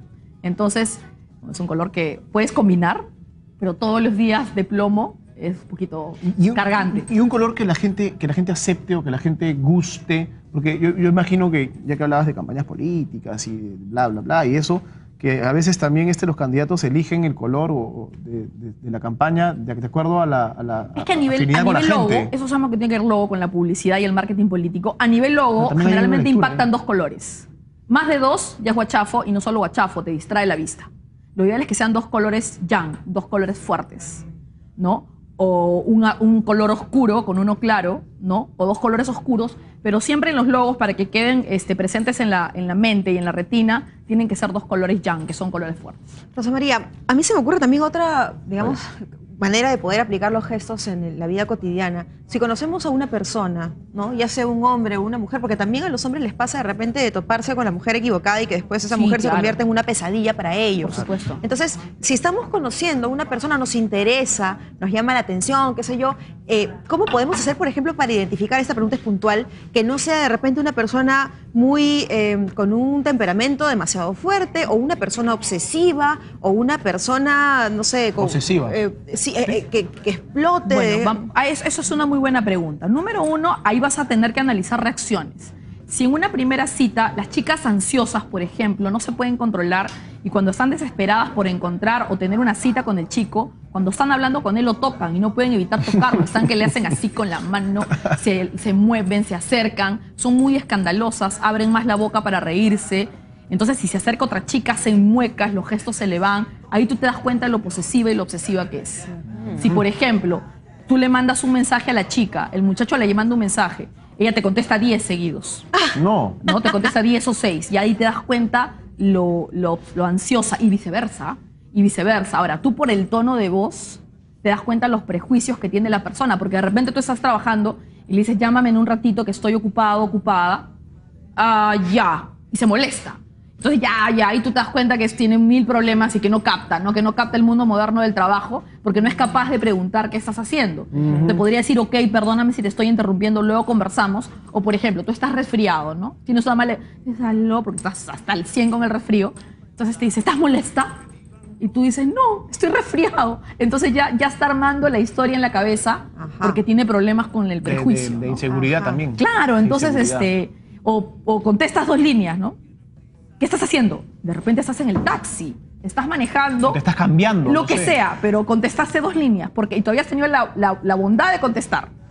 Entonces, es un color que puedes combinar, pero todos los días de plomo es un poquito Y un- cargante. Y un color que la gente, que la gente acepte o que la gente guste, porque yo, yo imagino que, ya que hablabas de campañas políticas y bla, bla, bla, y eso, que a veces también este, los candidatos eligen el color o, o de, de- de la campaña de, de acuerdo a la, a la Es que a nivel, afinidad a con nivel la logo, gente. eso sabemos que tiene que ver luego con la publicidad y el marketing político. A nivel logo, generalmente lectura, impactan ¿eh? dos colores. Más de dos ya es guachafo y no solo guachafo, te distrae la vista. Lo ideal es que sean dos colores yang, dos colores fuertes, ¿no? O una- un color oscuro con uno claro, ¿no? O dos colores oscuros, pero siempre en los logos, para que queden este, presentes en la, en la mente y en la retina, tienen que ser dos colores yang, que son colores fuertes. Rosa María, a mí se me ocurre también otra, digamos, manera de poder aplicar los gestos en la vida cotidiana. Si conocemos a una persona, ¿no? ya sea un hombre o una mujer, porque también a los hombres les pasa de repente de toparse con la mujer equivocada y que después esa Sí, mujer se convierte en una pesadilla para ellos. Por supuesto. Entonces, si estamos conociendo a una persona, nos interesa, nos llama la atención, qué sé yo, eh, ¿cómo podemos hacer, por ejemplo, para identificar, esta pregunta es puntual, que no sea de repente una persona muy, eh, con un temperamento demasiado fuerte, o una persona obsesiva, o una persona, no sé, con- Obsesiva. eh, sí, eh, eh, que, que explote. Bueno, de- vam- ah, es- eso es una muy buena pregunta. Número uno, ahí vas a tener que analizar reacciones. Si en una primera cita las chicas ansiosas, por ejemplo, no se pueden controlar y cuando están desesperadas por encontrar o tener una cita con el chico, cuando están hablando con él lo tocan y no pueden evitar tocarlo, están que le hacen así con la mano, se, se mueven, se acercan, son muy escandalosas, abren más la boca para reírse. Entonces, si se acerca otra chica, hacen muecas, los gestos se le van, ahí tú te das cuenta de lo posesiva y lo obsesiva que es. Si, por ejemplo, tú le mandas un mensaje a la chica, el muchacho le manda un mensaje, ella te contesta 10 seguidos, No. ¿no? Te contesta 10 o 6, y ahí te das cuenta lo, lo- lo ansiosa y viceversa, y viceversa. Ahora, tú por el tono de voz te das cuenta los prejuicios que tiene la persona, porque de repente tú estás trabajando y le dices, llámame en un ratito que estoy ocupado, ocupada, ah, ya, y se molesta. Entonces ya, ya, y tú te das cuenta que tiene mil problemas y que no capta, ¿no? Que no capta el mundo moderno del trabajo porque no es capaz de preguntar qué estás haciendo. Te podría decir, ok, perdóname si te estoy interrumpiendo, luego conversamos. O por ejemplo, tú estás resfriado, ¿no? Tienes una mala... Dices, "Aló", porque estás hasta el 100 con el resfrío. Entonces te dice, ¿estás molesta? Y tú dices, no, estoy resfriado. Entonces ya, ya está armando la historia en la cabeza Ajá. porque tiene problemas con el prejuicio. de- inseguridad también. Claro, entonces, este, o, o contestas dos líneas, ¿no? ¿Qué estás haciendo? De repente estás en el taxi, estás manejando. Te estás cambiando. Lo no que sé. sea, pero contestaste dos líneas, porque y todavía has tenido la, la- la bondad de contestar,